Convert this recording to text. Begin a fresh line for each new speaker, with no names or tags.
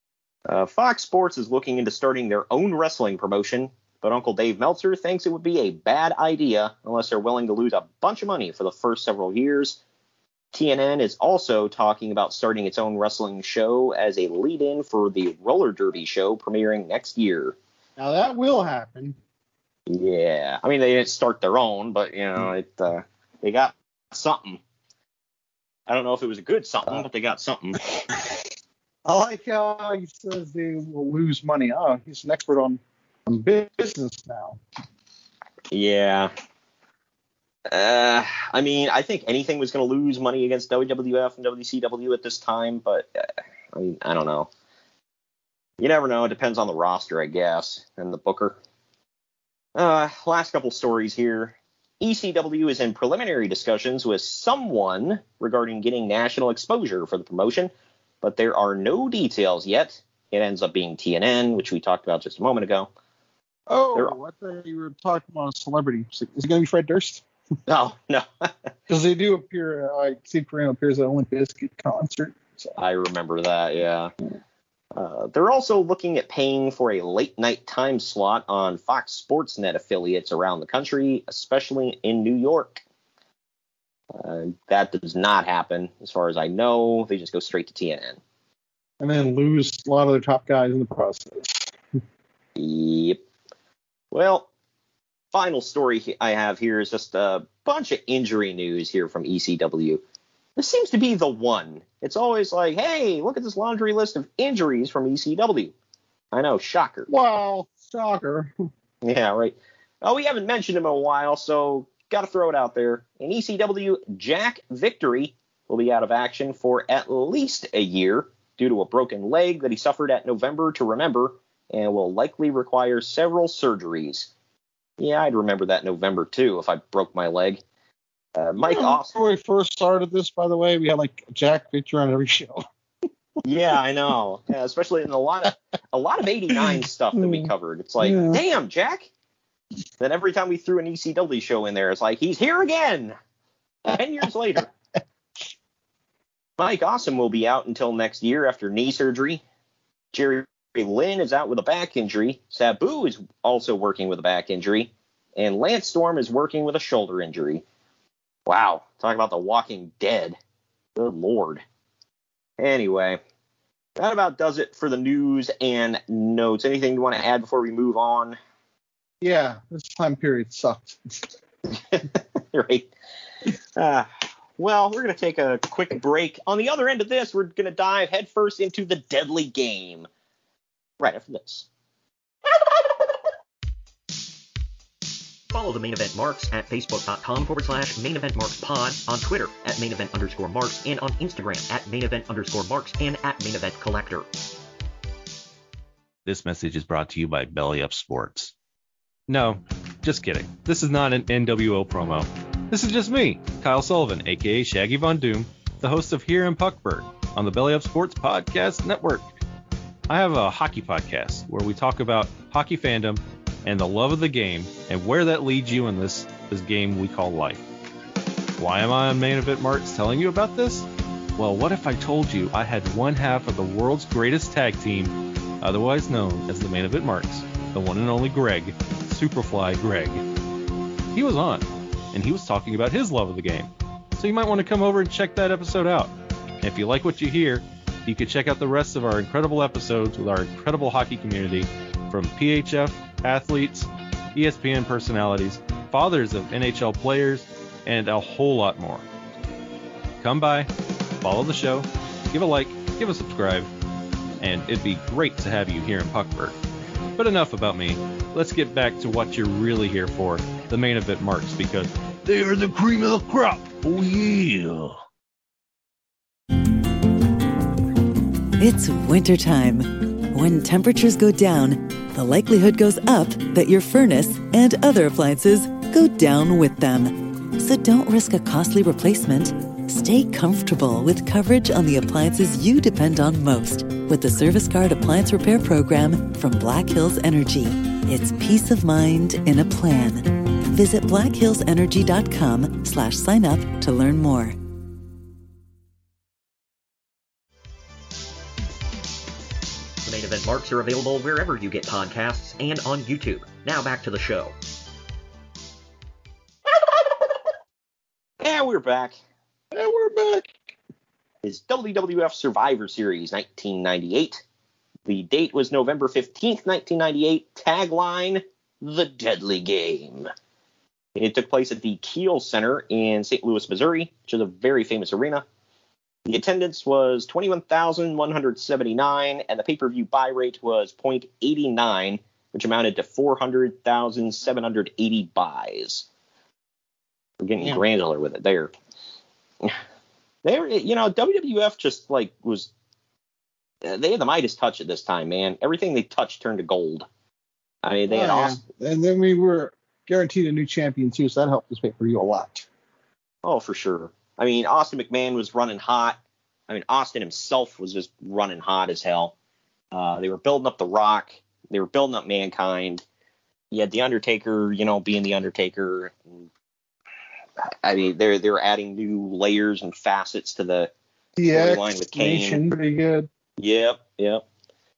Uh, Fox Sports is looking into starting their own wrestling promotion, but Uncle Dave Meltzer thinks it would be a bad idea unless they're willing to lose a bunch of money for the first several years. TNN is also talking about starting its own wrestling show as a lead in for the roller derby show premiering next year.
Now that will happen.
Yeah. I mean, they didn't start their own, but, you know, it uh, they got something. I don't know if it was a good something, but they got something.
I like how he says they will lose money. Oh, he's an expert on, on business now.
Yeah. Uh, I mean, I think anything was going to lose money against WWF and WCW at this time, but uh, I mean, I don't know. You never know. It depends on the roster, I guess, and the booker. Uh, last couple stories here. ECW is in preliminary discussions with someone regarding getting national exposure for the promotion, but there are no details yet. It ends up being TNN, which we talked about just a moment ago.
Oh,
They're-
I thought you were talking about a celebrity. Is it going to be Fred Durst?
No, no.
Because they do appear, uh, like Steve Carell appears at a Limp Bizkit concert. So.
I remember that, yeah. Uh, they're also looking at paying for a late night time slot on Fox Sports Net affiliates around the country, especially in New York. Uh, that does not happen, as far as I know. They just go straight to TNN.
And then lose a lot of their top guys in the process.
Yep. Well, final story I have here is just a bunch of injury news here from ECW. This seems to be the one. It's always like, hey, look at this laundry list of injuries from ECW. I know, shocker.
Wow, shocker.
Yeah, right. Oh, we haven't mentioned him in a while, so got to throw it out there. In ECW, Jack Victory will be out of action for at least a year due to a broken leg that he suffered at November to Remember and will likely require several surgeries. Yeah, I'd remember that November too if I broke my leg. Uh, Mike Awesome.
When we first started this, by the way, we had like Jack picture on every show.
Yeah, I know. Yeah, especially in a lot of a lot of '89 stuff that we covered. It's like,
Yeah.
damn, Jack. Then every time we threw an ECW show in there, it's like he's here again. Ten years later. Mike Awesome will be out until next year after knee surgery. Jerry Lynn is out with a back injury. Sabu is also working with a back injury, and Lance Storm is working with a shoulder injury. Wow, talk about the Walking Dead. Good lord. Anyway, that about does it for the news and notes. Anything you want to add before we move on?
Yeah, this time period sucked.
right. Uh, well, we're going to take a quick break. On the other end of this, we're going to dive headfirst into the deadly game. Right after this.
Follow the main event marks at facebook.com forward slash main event marks pod, on Twitter at main event underscore marks, and on Instagram at main event underscore marks and at main event collector.
This message is brought to you by Belly Up Sports. No, just kidding. This is not an NWO promo. This is just me, Kyle Sullivan, aka Shaggy Von Doom, the host of Here in Puckburg on the Belly Up Sports Podcast Network. I have a hockey podcast where we talk about hockey fandom and the love of the game and where that leads you in this, this game we call life. Why am I on Main Event Marks telling you about this? Well, what if I told you I had one half of the world's greatest tag team, otherwise known as the Main Event Marks, the one and only Greg, Superfly Greg. He was on, and he was talking about his love of the game. So you might want to come over and check that episode out. If you like what you hear, you can check out the rest of our incredible episodes with our incredible hockey community from PHF athletes, ESPN personalities, fathers of NHL players, and a whole lot more. Come by, follow the show, give a like, give a subscribe, and it'd be great to have you here in Puckburg. But enough about me. Let's get back to what you're really here for the main event marks, because they are the cream of the crop. Oh, yeah.
It's wintertime. When temperatures go down, the likelihood goes up that your furnace and other appliances go down with them. So don't risk a costly replacement. Stay comfortable with coverage on the appliances you depend on most with the Service Guard Appliance Repair Program from Black Hills Energy. It's peace of mind in a plan. Visit blackhillsenergy.com slash sign up to learn more.
Main event marks are available wherever you get podcasts and on YouTube. Now back to the show.
And we're back.
And we're back.
Is WWF Survivor Series 1998. The date was November 15th, 1998. Tagline The Deadly Game. It took place at the Kiel Center in St. Louis, Missouri, which is a very famous arena. The attendance was 21,179, and the pay per view buy rate was 0.89, which amounted to 400,780 buys. We're getting
Yeah.
granular with it there. There, you know, WWF just like was. They had the Midas touch at this time, man. Everything they touched turned to gold. I mean, they had
Oh, yeah.
awesome.
And then we were guaranteed a new champion too, so that helped this pay per view a lot.
Oh, for sure. I mean, Austin McMahon was running hot. I mean, Austin himself was just running hot as hell. Uh, they were building up The Rock. They were building up Mankind. You had The Undertaker, you know, being The Undertaker. I mean, they're they're adding new layers and facets to the storyline with Kane.
Nation, pretty good.
Yep, yep.